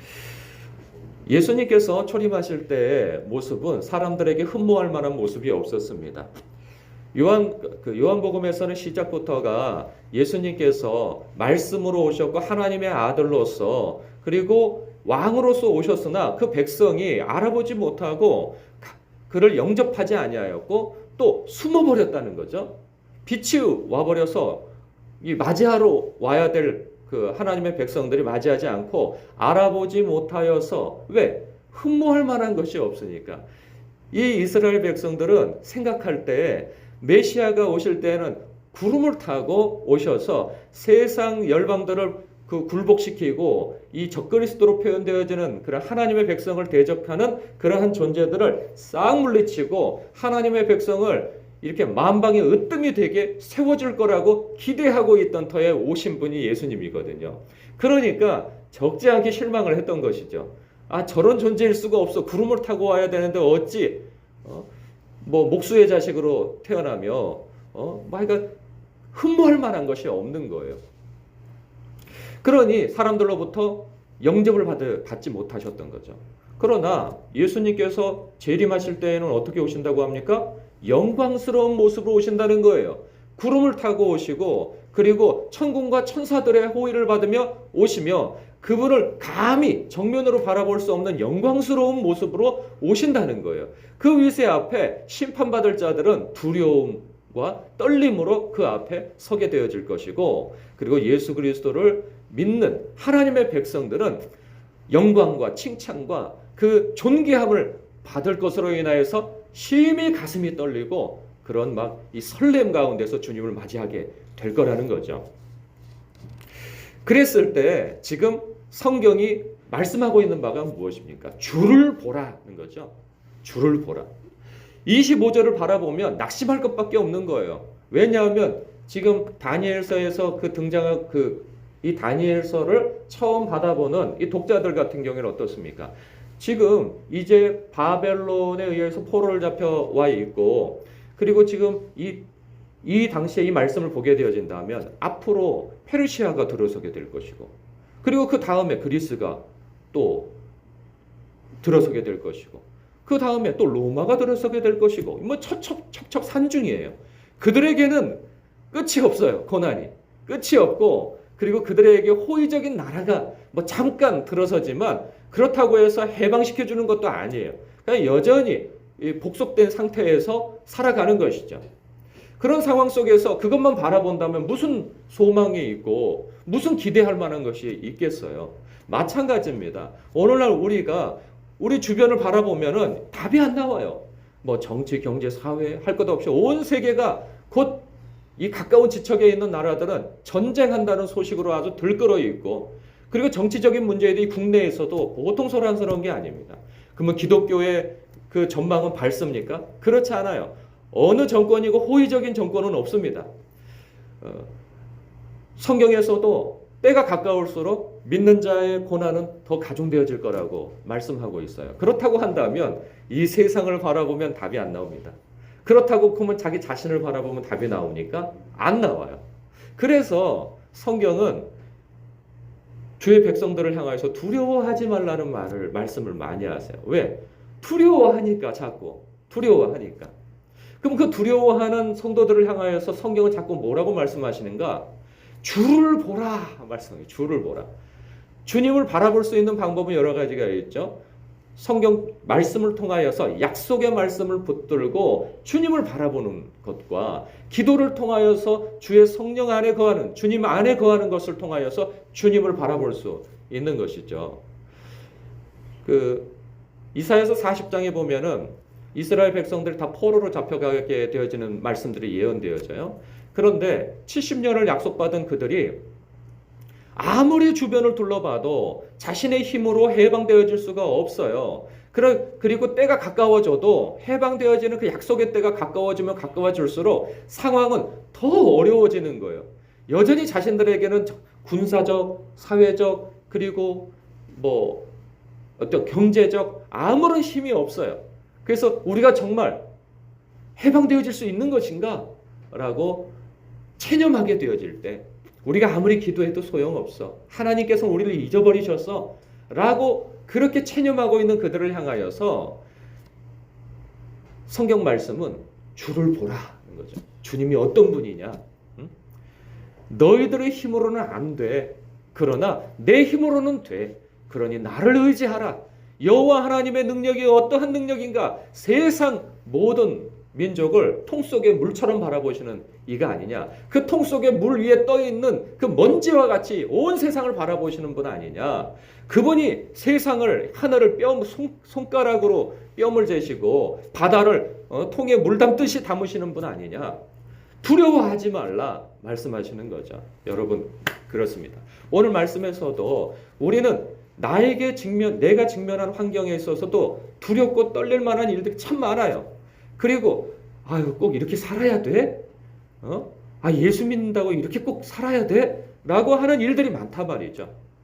예수님께서 초림하실 때의 모습은 사람들에게 흠모할 만한 모습이 없었습니다. 요한 그 요한복음에서는 시작부터가 예수님께서 말씀으로 오셨고 하나님의 아들로서 그리고 왕으로서 오셨으나 그 백성이 알아보지 못하고 그를 영접하지 아니하였고 또 숨어 버렸다는 거죠. 빛이 와 버려서 이 맞이하러 와야 될 그 하나님의 백성들이 맞이하지 않고 알아보지 못하여서 왜 흠모할 만한 것이 없으니까 이 이스라엘 백성들은 생각할 때 메시아가 오실 때는 구름을 타고 오셔서 세상 열방들을 그 굴복시키고 이 적그리스도로 표현되어지는 그런 하나님의 백성을 대적하는 그러한 존재들을 싹 물리치고 하나님의 백성을 이렇게 만방의 으뜸이 되게 세워줄 거라고 기대하고 있던 터에 오신 분이 예수님이거든요. 그러니까 적지 않게 실망을 했던 것이죠. 아 저런 존재일 수가 없어. 구름을 타고 와야 되는데 어찌 어? 뭐 목수의 자식으로 태어나며 어? 뭐 하여간 흠모할 만한 것이 없는 거예요. 그러니 사람들로부터 영접을 받, 받지 못하셨던 거죠. 그러나 예수님께서 재림하실 때에는 어떻게 오신다고 합니까? 영광스러운 모습으로 오신다는 거예요. 구름을 타고 오시고 그리고 천군과 천사들의 호의를 받으며 오시며 그분을 감히 정면으로 바라볼 수 없는 영광스러운 모습으로 오신다는 거예요. 그 위세 앞에 심판받을 자들은 두려움과 떨림으로 그 앞에 서게 되어질 것이고 그리고 예수 그리스도를 믿는 하나님의 백성들은 영광과 칭찬과 그 존귀함을 받을 것으로 인하여서 심히 가슴이 떨리고 그런 막 이 설렘 가운데서 주님을 맞이하게 될 거라는 거죠. 그랬을 때 지금 성경이 말씀하고 있는 바가 무엇입니까? 주를 보라는 거죠. 주를 보라. 25절을 바라보면 낙심할 것밖에 없는 거예요. 왜냐하면 지금 다니엘서에서 그 등장한 그 이 다니엘서를 처음 받아보는 이 독자들 같은 경우에는 어떻습니까? 지금 이제 바벨론에 의해서 포로를 잡혀와 있고 그리고 지금 이, 이 당시에 이 말씀을 보게 되어진다면 앞으로 페르시아가 들어서게 될 것이고 그리고 그 다음에 그리스가 또 들어서게 될 것이고 그 다음에 또 로마가 들어서게 될 것이고 뭐 첩첩 첩첩 산중이에요. 그들에게는 끝이 없어요. 고난이 끝이 없고 그리고 그들에게 호의적인 나라가 뭐 잠깐 들어서지만 그렇다고 해서 해방시켜 주는 것도 아니에요. 그냥 여전히 이 복속된 상태에서 살아가는 것이죠. 그런 상황 속에서 그것만 바라본다면 무슨 소망이 있고 무슨 기대할 만한 것이 있겠어요. 마찬가지입니다. 오늘날 우리가 우리 주변을 바라보면은 답이 안 나와요. 뭐 정치, 경제, 사회 할 것 없이 온 세계가 곧 이 가까운 지척에 있는 나라들은 전쟁한다는 소식으로 아주 들끓어 있고 그리고 정치적인 문제들이 국내에서도 보통 소란스러운 게 아닙니다. 그러면 기독교의 그 전망은 밝습니까? 그렇지 않아요. 어느 정권이고 호의적인 정권은 없습니다. 어, 성경에서도 때가 가까울수록 믿는 자의 고난은 더 가중되어질 거라고 말씀하고 있어요. 그렇다고 한다면 이 세상을 바라보면 답이 안 나옵니다. 그렇다고 그러면 자기 자신을 바라보면 답이 나오니까 안 나와요. 그래서 성경은 주의 백성들을 향하여서 두려워하지 말라는 말을 말씀을 많이 하세요. 왜? 두려워하니까 자꾸 두려워하니까. 그럼 그 두려워하는 성도들을 향하여서 성경은 자꾸 뭐라고 말씀하시는가? 주를 보라 말씀해요. 주를 보라. 주님을 바라볼 수 있는 방법은 여러 가지가 있죠. 성경 말씀을 통하여서 약속의 말씀을 붙들고 주님을 바라보는 것과 기도를 통하여서 주의 성령 안에 거하는 주님 안에 거하는 것을 통하여서 주님을 바라볼 수 있는 것이죠. 그 이사야서 40장에 보면은 이스라엘 백성들이 다 포로로 잡혀가게 되어지는 말씀들이 예언되어져요. 그런데 70년을 약속받은 그들이 아무리 주변을 둘러봐도 자신의 힘으로 해방되어질 수가 없어요. 그리고 때가 가까워져도 해방되어지는 그 약속의 때가 가까워지면 가까워질수록 상황은 더 어려워지는 거예요. 여전히 자신들에게는 군사적, 사회적, 그리고 뭐 어떤 경제적 아무런 힘이 없어요. 그래서 우리가 정말 해방되어질 수 있는 것인가? 라고 체념하게 되어질 때 우리가 아무리 기도해도 소용없어. 하나님께서 우리를 잊어버리셨어. 라고 그렇게 체념하고 있는 그들을 향하여서 성경 말씀은 주를 보라는 거죠. 주님이 어떤 분이냐? 응? 너희들의 힘으로는 안 돼. 그러나 내 힘으로는 돼. 그러니 나를 의지하라. 여호와 하나님의 능력이 어떠한 능력인가? 세상 모든 민족을 통 속의 물처럼 바라보시는 이가 아니냐. 그 통 속의 물 위에 떠 있는 그 먼지와 같이 온 세상을 바라보시는 분 아니냐. 그분이 세상을 하늘을 뼈 손, 손가락으로 뼘을 재시고 바다를 어, 통에 물 담듯이 담으시는 분 아니냐. 두려워하지 말라 말씀하시는 거죠. 여러분 그렇습니다. 오늘 말씀에서도 우리는 나에게 직면 내가 직면한 환경에 있어서도 두렵고 떨릴 만한 일들이 참 많아요. 그리고 아유 꼭 이렇게 살아야 돼? 어? 아 예수 믿는다고 이렇게 꼭 살아야 돼? 라고 하는 일들이 많다 말이죠.